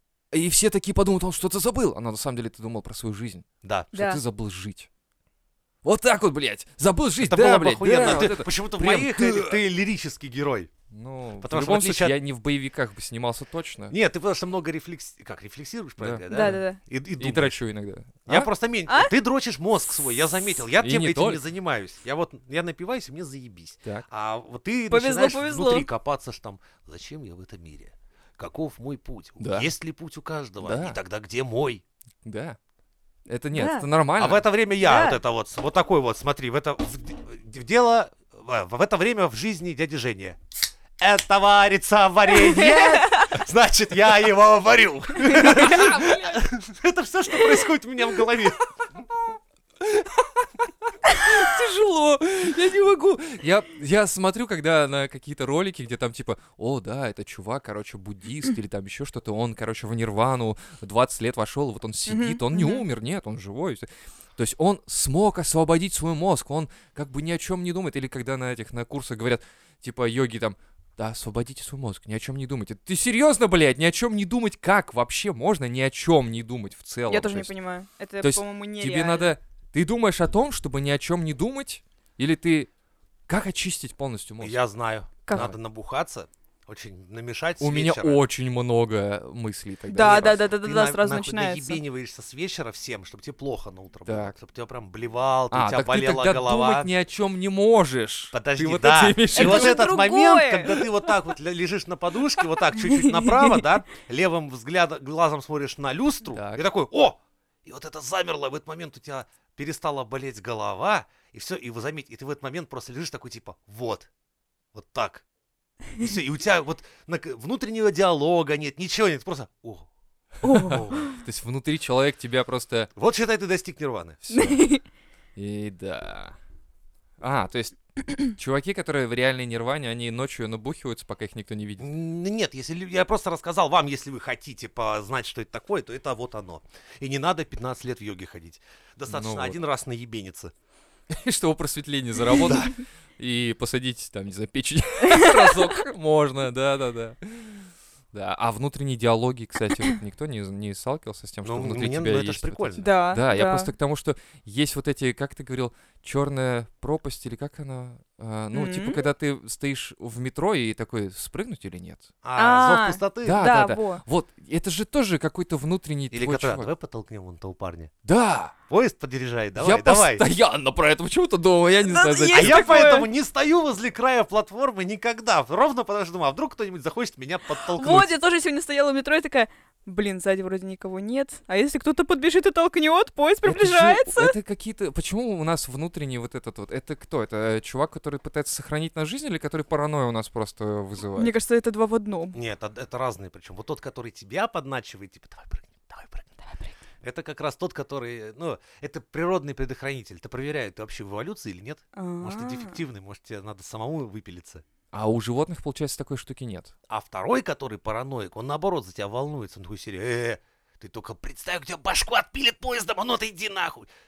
и все такие подумают, он что-то забыл. А на самом деле ты думал про свою жизнь, Да. что Да. ты забыл жить. Вот так вот, блядь, забыл жить, Это да, было бы блядь, охуенно. да, Ты- вот это. Почему-то в Прям моих ты- ты... ты лирический герой. Ну, Потому в что в любом отличие случае, от- я не в боевиках бы снимался точно. Нет, ты потому что много рефлекс... как, рефлексируешь про Да. это, да? Да-да-да. И, и И думаешь. драчу иногда. Я А? просто мень... А? Ты дрочишь мозг свой, я заметил. Я И тем не этим не только. занимаюсь. Я вот, я напиваюсь, и мне заебись. Так. А вот ты Повезло, начинаешь повезло. внутри копаться, что там, зачем я в этом мире? Каков мой путь? Да. Есть ли путь у каждого? Да. И тогда где мой? Да. Это нет, Да. это нормально. А в это время я Да. вот это вот, вот такой вот, смотри, в это в, д- в дело, в, в это время в жизни дяди Женя. Это варится варенье, значит, я его варю. Это все, что происходит у меня в голове. тяжело. Я не могу. Я, я смотрю, когда на какие-то ролики, где там типа, о, да, это чувак, короче, буддист или там еще что-то, он, короче, в нирвану 20 лет вошел, вот он сидит, он не мгм. умер, нет, он живой. То есть он смог освободить свой мозг, он как бы ни о чем не думает. Или когда на этих на курсах говорят, типа, йоги там, да, освободите свой мозг, ни о чем не думайте. Ты серьезно, блядь, ни о чем не думать? Как вообще можно ни о чем не думать в целом? Я То тоже не есть- понимаю. Это, то есть по-моему, не Тебе надо... Ты думаешь о том, чтобы ни о чем не думать? Или ты... Как очистить полностью мозг? Я знаю, Как? надо набухаться, очень намешать с У меня вечера. очень много мыслей тогда. Да, Не, да, раз. да, да, да, Ты да, на- сразу нахуй начинается. наебениваешься с вечера всем, чтобы тебе плохо на утро было. Так. Чтобы тебя прям блевал, ты- у А, тебя так ты болела тогда голова. думать ни о чем не можешь. Подожди, ты вот да. это имеешь в и виду? вот же этот другое. момент, когда ты вот так вот ля- лежишь на подушке, вот так чуть-чуть направо, да, левым взглядом, глазом смотришь на люстру, Так. и такой, о! И вот это замерло, и в этот момент у тебя перестала болеть голова, и все, и вы заметь, и ты в этот момент просто лежишь такой, типа, вот, вот так. И все, и у тебя вот на- внутреннего диалога нет, ничего нет, просто, о, О. о. То есть внутри человек тебя просто... Вот считай, ты достиг нирваны. Всё. И да. А, то есть чуваки, которые в реальной нирване, они ночью набухиваются, пока их никто не видит. Н- ну Нет, если лю- я просто рассказал вам, если вы хотите познать, что это такое, то это вот оно. И не надо 15 лет в йоге ходить. Достаточно Ну вот. один раз наебениться. Чтобы просветление заработать и посадить, там, не знаю, печень разок. Можно, да-да-да. Да, а внутренние диалоги, кстати, вот никто не, не сталкивался с тем, что Ну, внутри мне- тебя ну, есть. это вот ж эти- прикольно. Да, Да, я просто к тому, что есть вот эти, как ты говорил, черная пропасть или как она, А, ну типа М. когда ты стоишь в метро и такой спрыгнуть или нет. А, А, зов пустоты? да, Да, да. во. Вот это же тоже какой-то внутренний Или твой который, чувак. давай потолкнем вон того парня. Да, Поезд подъезжает, давай, я давай. постоянно про это почему-то думаю, я не Да, знаю да А зачем. Есть я такое. поэтому не стою возле края платформы никогда. Ровно потому что думаю, а вдруг кто-нибудь захочет меня подтолкнуть. Вот, я тоже сегодня стояла в метро и такая, блин, сзади вроде никого нет. А если кто-то подбежит и толкнет, поезд Это же- приближается. Это, какие-то. Почему у нас внутренний вот этот вот? Это кто? Это э, чувак, который пытается сохранить на жизнь или который паранойю у нас просто вызывает? Мне кажется, это два в одном. Нет, а- это разные причем. Вот тот, который тебя подначивает, типа, давай прыгни, давай прыгни. Это как раз тот, который, ну, это природный предохранитель. Ты проверяет, ты вообще в эволюции или нет. Может, ты А. дефективный, может, тебе надо самому выпилиться. А у животных, получается, такой штуки нет. А второй, который параноик, он наоборот за тебя волнуется. Он такой серии, э, ты только представь, у тебя башку отпилит поездом, а ну ты иди нахуй.